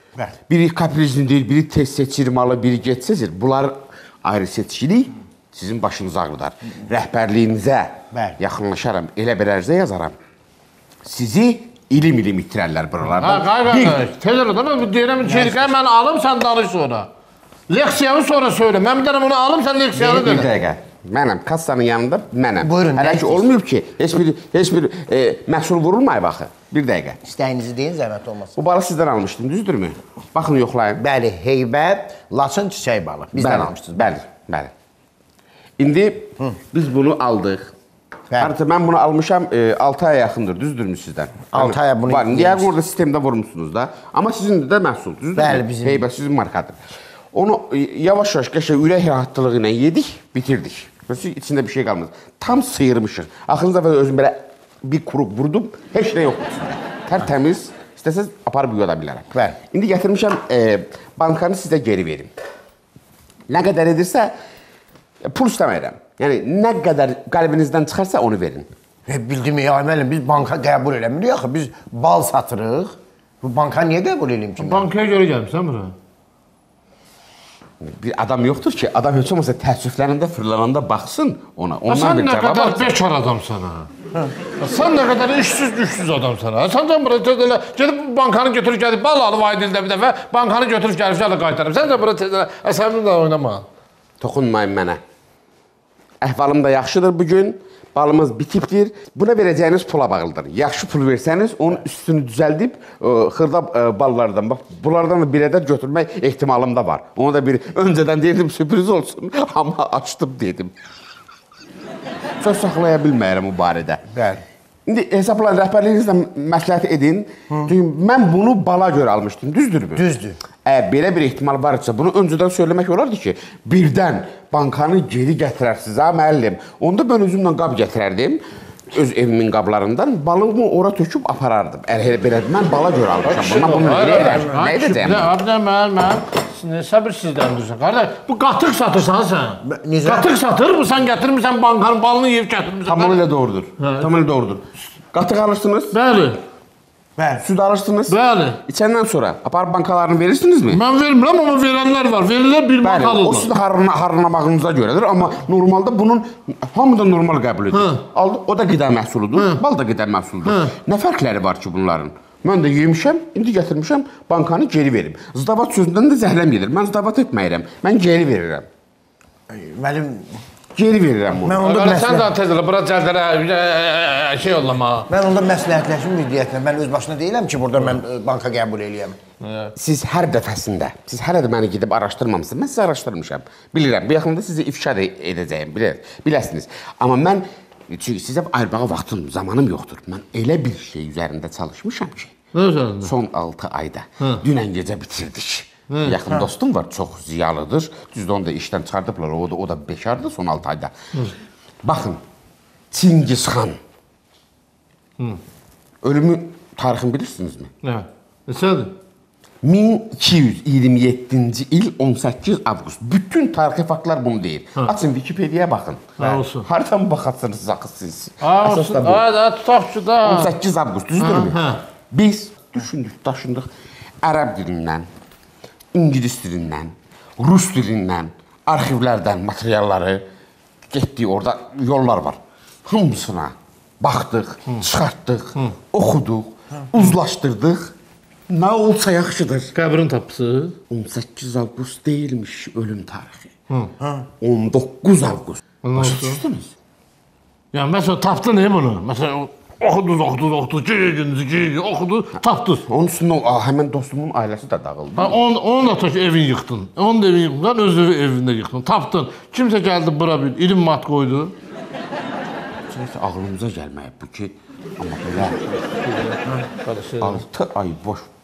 Bəli. Biri kaprizlidir, biri tez seçir malı, biri geç seçir. Bunlar ayrı seçkilik sizin başınızı ağrıdar. Rəhbərliyinizə Bəli. yaxınlaşaram, elə bir ərizə yazaram. Sizi ilim-ilim itirərlər buralarda. Ha, qay Bir- qardaş, tez elə də mən deyirəm içeriyə mən alım sən danış sonra. Leksiyanı sonra söyle. Mən bir dənə bunu alım sən leksiyanı Bir de. dəqiqə. Mənəm kassanın yanında mənəm. Buyurun, Hələ ki olmayıb ki, heç bir heç bir e, məhsul vurulmayıb axı. Bir dəqiqə. İstəyinizi deyin, zəhmət olmasın. Bu balı sizdən almışdım, düzdürmü? Baxın yoxlayın. Bəli, heybə, laçın çiçək balı. Bizdən Bəli, almışdınız. Bəli, bəli. İndi biz bunu aldıq. Bəli. Artıq mən bunu almışam 6 aya yaxındır, düzdürmü sizdən? Altı aya bunu Var, indi yemiş. yəqin orada sistemdə vurmusunuz da. Amma sizin də məhsul, düzdürmü? Bəli, bizim. Heybə sizin markadır. Onu e, yavaş-yavaş qəşəng ürək rahatlığı ilə yedik, bitirdik. Görürsüz içində bir şey qalmaz. Tam sıyırmışıq. Axırıncı dəfə özüm belə bir kuruq vurdum, heç nə yoxdur içində. Tərtəmiz, istəsəz aparıb yuya da bilərəm. Bəli. İndi gətirmişəm e, bankanı sizə geri verim. Nə qədər edirsə e, pul istəmirəm. Yəni nə qədər qəlbinizdən çıxarsa onu verin. E, bildim ya müəllim biz banka qəbul eləmirik axı. Biz bal satırıq. Bu banka niyə qəbul eləyim ki? mən? Bankaya görə gəlmisən bura. Bir adam yoxdur ki, adam heç olmasa təəssüflərində fırlananda baxsın ona. Ha, Ondan sən bir nə cavab qədər alsın. bekar adamsan ha. Sən nə qədər işsiz gücsüz adamsan ha. Sən də bura tez elə gedib bankanı götürüb gəlib bal alıb aydildə bir dəfə bankanı götürüb gəlib gələ qaytarıb. Sən də bura tez elə əsəbini də oynama. Toxunmayın mənə. Əhvalım da yaxşıdır bu gün. Balımız bitibdir. Buna verəcəyiniz pula bağlıdır. Yaxşı pul versəniz, onun üstünü düzəldib ə, xırda ə, ballardan, bax bunlardan da bir ədəd götürmək ehtimalım da var. Onu da bir öncədən deyirdim sürpriz olsun, amma açdım dedim. Söz saxlaya bilməyirəm bu barədə. Bəli. İndi hesablayın, rəhbərliyinizlə məsləhət edin. Çünki mən bunu bala görə almışdım, düzdürmü? Düzdür. Əgər belə bir ehtimal varsa, bunu öncədən söyləmək olardı ki, birdən bankanı geri gətirərsiniz ha müəllim. Onda mən özümlə qab gətirərdim. Öz evimin qablarından balımı ora töküb aparardım. Əgər elə belə mən bala görə almışam. Mən bunu bilirəm. Nə edəcəm? Abdə mən mən nə səbirsizləndirsən. Qardaş, bu qatıq satırsan sən. Necə? Qatıq satır bu sən gətirmisən bankanın balını yeyib gətirmisən. Tamamilə doğrudur. Tamamilə doğrudur. Qatıq alırsınız, Bəli. Bəli. süd alırsınız. Bəli. İçəndən sonra aparıb bankalarını verirsinizmi? Mən vermirəm amma verənlər var. Verirlər bir Bəli, bank o sizin harına, harlamağınıza görədir, amma normalda bunun hamı da normal qəbul edir. Hə. Aldı, o da qida məhsuludur, bal da qida məhsuludur. Nə fərqləri var ki bunların? Mən də yemişəm, indi gətirmişəm, bankanı geri verim. Zdavat sözündən də zəhləm gedir. Mən zdavat etməyirəm. Mən geri verirəm. Müəllim Geri verirəm bunu. mən onda Qardaş, sən də məsləhət tez elə bura cəldərə şey yollama. mən onda məsləhətləşim müdiriyyətlə. Mən öz başına deyiləm ki, burada mən e, banka qəbul eləyəm. Siz hər dəfəsində, siz hələ də məni gedib araşdırmamısınız. Mən sizi araşdırmışam. Bilirəm, bu yaxında sizi ifşa edəcəyim, bilir, biləsiniz. Amma mən çünki sizə ayırmağa vaxtım, zamanım yoxdur. Mən elə bir şey üzərində çalışmışam ki, Nə üzərində? son 6 ayda dünən gecə bitirdik. Yaxın dostum var, çox ziyalıdır. Düzdür, onu da işdən çıxardıblar. O da o da bekardır son 6 ayda. Baxın, Çingiz xan. Ölümü tarixini bilirsinizmi? Nə? Neçədir? 1227-ci il 18 avqust. Bütün tarixi faktlar bunu deyir. Açın Wikipediyaya baxın. Ha, olsun. Hardan baxarsınız axı siz? Əsas da bu. Ha, da tutaq ki da. 18 avqust, düzdürmü? Ha, hə. Biz düşündük, daşındıq ərəb dilindən, ingilis dilindən, rus dilindən, arxivlərdən materialları getdik, orada yollar var. Hamısına baxdıq, çıxartdıq, oxuduq, uzlaşdırdıq. Nə olsa yaxşıdır. Qəbrin tapısı. 18 avqust deyilmiş ölüm tarixi. 19 avqust. Başa düşdünüz? Yəni məsələn tapdın e bunu. Məsələn oxudunuz, oxudunuz, oxudunuz, girdiniz, girdiniz, oxudunuz, tapdınız. Onun üstündə o, həmin dostumun ailəsi də dağıldı. Ha, onun, onun da tək evini yıxdın. Onun da evini yıxdın, öz evi evində yıxdın. Tapdın. Kimsə gəldi bura bir 20 mat qoydu. Nəysə ağlımıza gəlməyib bu ki, amma belə Qardaş, 6 ay boş